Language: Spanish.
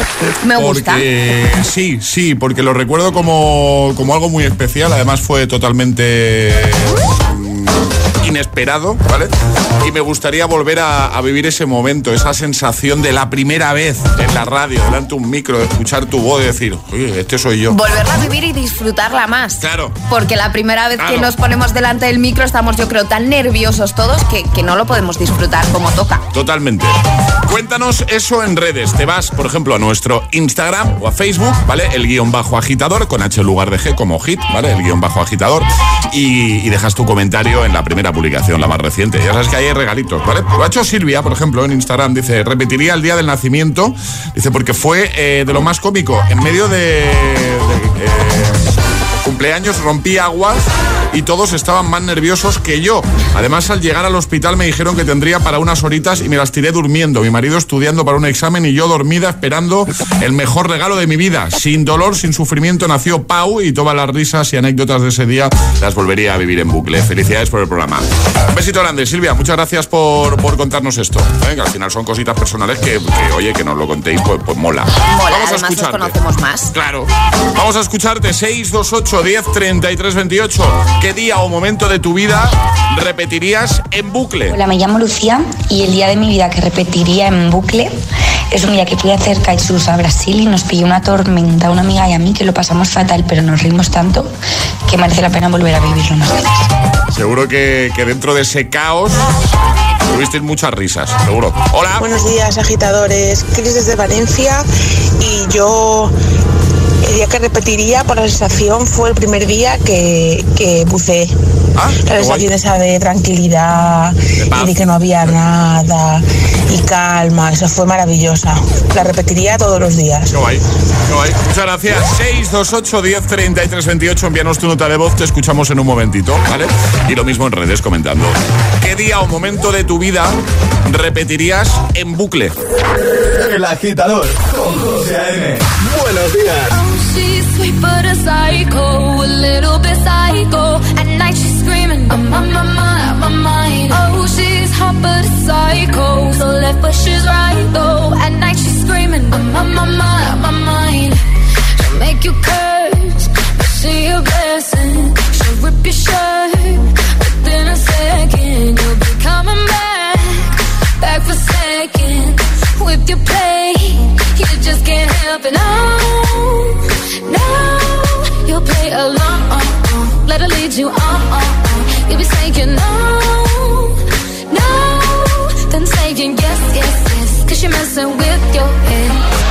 Me gusta. Porque sí, sí, porque lo recuerdo como, como algo muy especial. Además fue totalmente inesperado, ¿vale? Y me gustaría volver a, a vivir ese momento, esa sensación de la primera vez en la radio, delante de un micro, de escuchar tu voz y decir, oye, este soy yo. Volverla a vivir y disfrutarla más. Claro. Porque la primera vez Claro. que nos ponemos delante del micro estamos, yo creo, tan nerviosos todos que, que no lo podemos disfrutar como toca. Totalmente. Cuéntanos eso en redes. Te vas, por ejemplo, a nuestro Instagram o a Facebook, ¿vale? El guion bajo agitador, con H en lugar de G como hit, ¿vale? El guion bajo agitador. Y, y dejas tu comentario en la primera publicación, la más reciente. Ya sabes que hay regalitos, ¿vale? Lo ha hecho Silvia, por ejemplo, en Instagram. Dice, repetiría el día del nacimiento. Dice, porque fue eh, de lo más cómico. En medio de... de, eh, cumpleaños rompí aguas y todos estaban más nerviosos que yo. Además, al llegar al hospital me dijeron que tendría para unas horitas y me las tiré durmiendo. Mi marido estudiando para un examen y yo dormida esperando el mejor regalo de mi vida. Sin dolor, sin sufrimiento nació Pau y todas las risas y anécdotas de ese día las volvería a vivir en bucle. Felicidades por el programa. Un besito grande, Silvia. Muchas gracias por, por contarnos esto. ¿eh? Que al final son cositas personales que, que, oye, que nos lo contéis, pues, pues mola. Mola, Vamos a además nos escucharte. conocemos más. Claro. Vamos a escucharte 628 10 33 28. ¿Qué día o momento de tu vida repetirías en bucle? Hola, me llamo Lucía y el día de mi vida que repetiría en bucle es un día que fui a hacer kitesurf a Brasil y nos pilló una tormenta a una amiga y a mí que lo pasamos fatal, pero nos rimos tanto que merece la pena volver a vivirlo más veces. Seguro que, que dentro de ese caos tuvisteis muchas risas, seguro. Hola. Buenos días, agitadores. Cris desde Valencia y yo el día que repetiría por la sensación fue el primer día que, que buceé. Ah, la sensación esa de tranquilidad y de que no había nada y calma, eso fue maravillosa. La repetiría todos los días. Qué guay, qué guay. Muchas gracias. 628 10 33 28. Envíanos tu nota de voz, te escuchamos en un momentito, ¿vale? Y lo mismo en redes comentando. ¿Qué día o momento de tu vida repetirías en bucle? El agitador con José A.M. Buenos días. Oh, sweet but a psycho, a little bit psycho. At night she's screaming, I'm on my mind, my mind. Oh, she's hot but a psycho, so left but she's right though. At night she's screaming, I'm on my mind, my mind. She'll make you curse, but she a blessing. She'll rip your shirt within a second. You'll be coming back, back for second. With your play, you just can't help it. No, Let her lead you on.